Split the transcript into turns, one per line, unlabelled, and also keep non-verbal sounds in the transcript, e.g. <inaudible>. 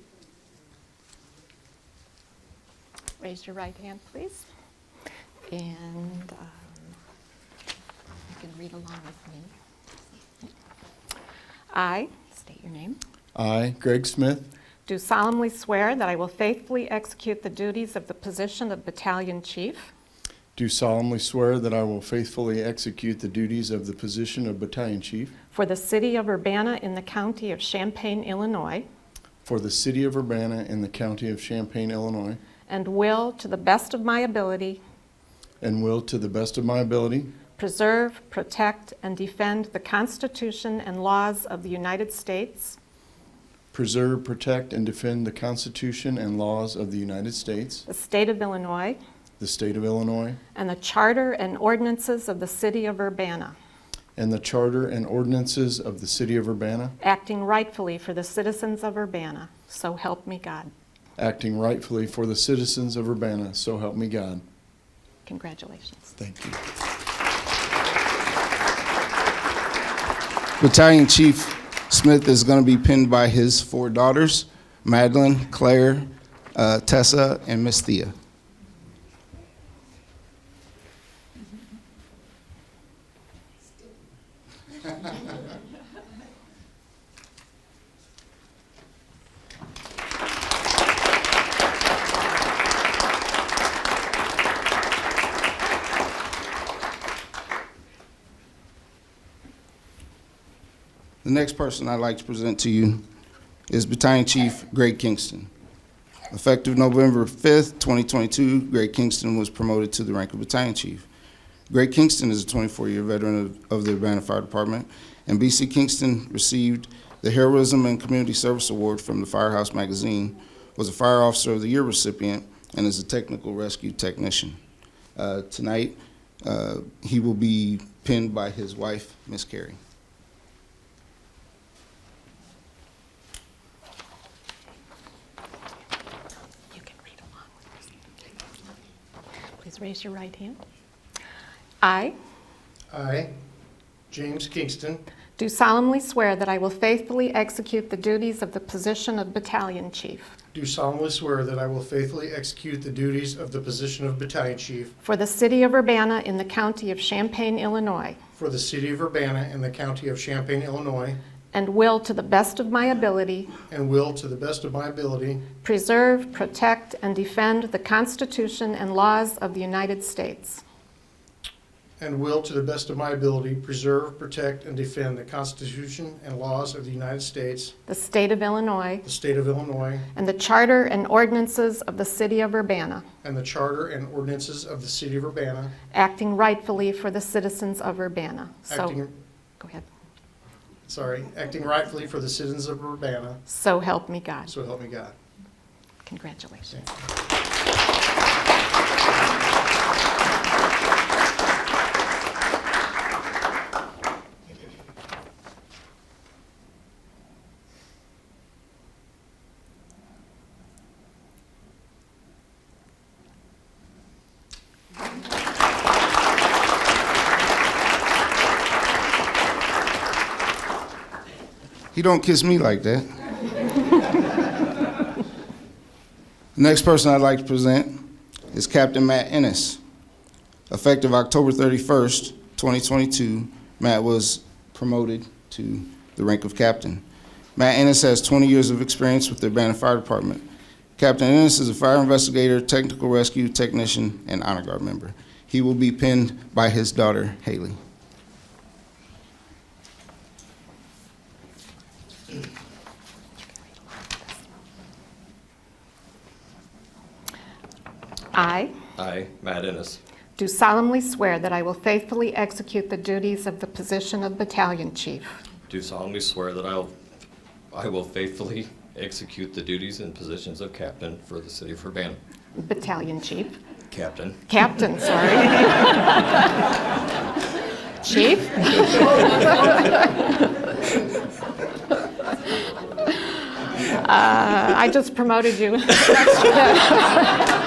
Raise your right hand, please. And um, you can read along with me. I, state your name,
I, Greg Smith,
do solemnly swear that I will faithfully execute the duties of the position of Battalion Chief
do solemnly swear that I will faithfully execute the duties of the position of Battalion Chief
for the City of Urbana in the County of Champaign, Illinois,
for the City of Urbana in the County of Champaign, Illinois,
and will, to the best of my ability,
and will, to the best of my ability,
preserve, protect, and defend the Constitution and laws of the United States
preserve, protect, and defend the Constitution and laws of the United States,
the state of Illinois,
the State of Illinois,
and the charter and ordinances of the city of Urbana,
and the Charter and ordinances of the City of Urbana,
acting rightfully for the citizens of Urbana. So help me God.
acting rightfully for the citizens of Urbana, so help me God.
Congratulations.
Thank you. Battalion Chief
Smith is going to be pinned by his four daughters, Madeline, Claire, uh, Tessa, and Miss Thea. The next person I'd like to present to you is Battalion Chief Greg Kingston. Effective November 5th, 2022, Greg Kingston was promoted to the rank of Battalion Chief. Greg Kingston is a 24-year veteran of- of the Urbana Fire Department, and B.C. Kingston received the Heroism and Community Service Award from the Firehouse Magazine, was a Fire Officer of the Year recipient, and is a technical rescue technician. Uh, Tonight, uh, he will be pinned by his wife, Miss Carrie.
You can read along with me. Please raise your right hand. I
I, James Kingston,
do solemnly swear that I will faithfully execute the duties of the position of battalion chief
do solemnly swear that I will faithfully execute the duties of the position of Battalion Chief
for the city of Urbana in the county of Champaign, Illinois,
for the City of Urbana and the County of Champaign, Illinois,
and will, to the best of my ability,
and will, to the best of my ability,
Preserve, protect, and defend the Constitution and laws of the United States,
and will, to the best of my ability, preserve, protect, and defend the Constitution and laws of the United States,
the state of Illinois,
the State of Illinois,
and the charter and ordinances of the city of Urbana,
and the Charter and ordinances of the City of Urbana,
acting rightfully for the citizens of Urbana. So,
acting,
go ahead.
sorry, acting rightfully for the citizens of Urbana,
So help me God.
so help me God.
Congratulations.
He don't kiss me like that. Next person I'd like to present is Captain Matt Ennis. Effective October 31st, 2022, Matt was promoted to the rank of captain. Matt Ennis has 20 years of experience with the Urbana Fire Department. Captain Ennis is a fire investigator, technical rescue technician, and honor guard member. He will be pinned by his daughter, Haley.
I
I, Matt Ennis,
do solemnly swear that I will faithfully execute the duties of the position of battalion chief
do solemnly swear that I'll, I will faithfully execute the duties and positions of captain for the city of Urbana.
battalion chief,
Captain,
captain, sorry. Chief? Uh, I just promoted you. <laughs>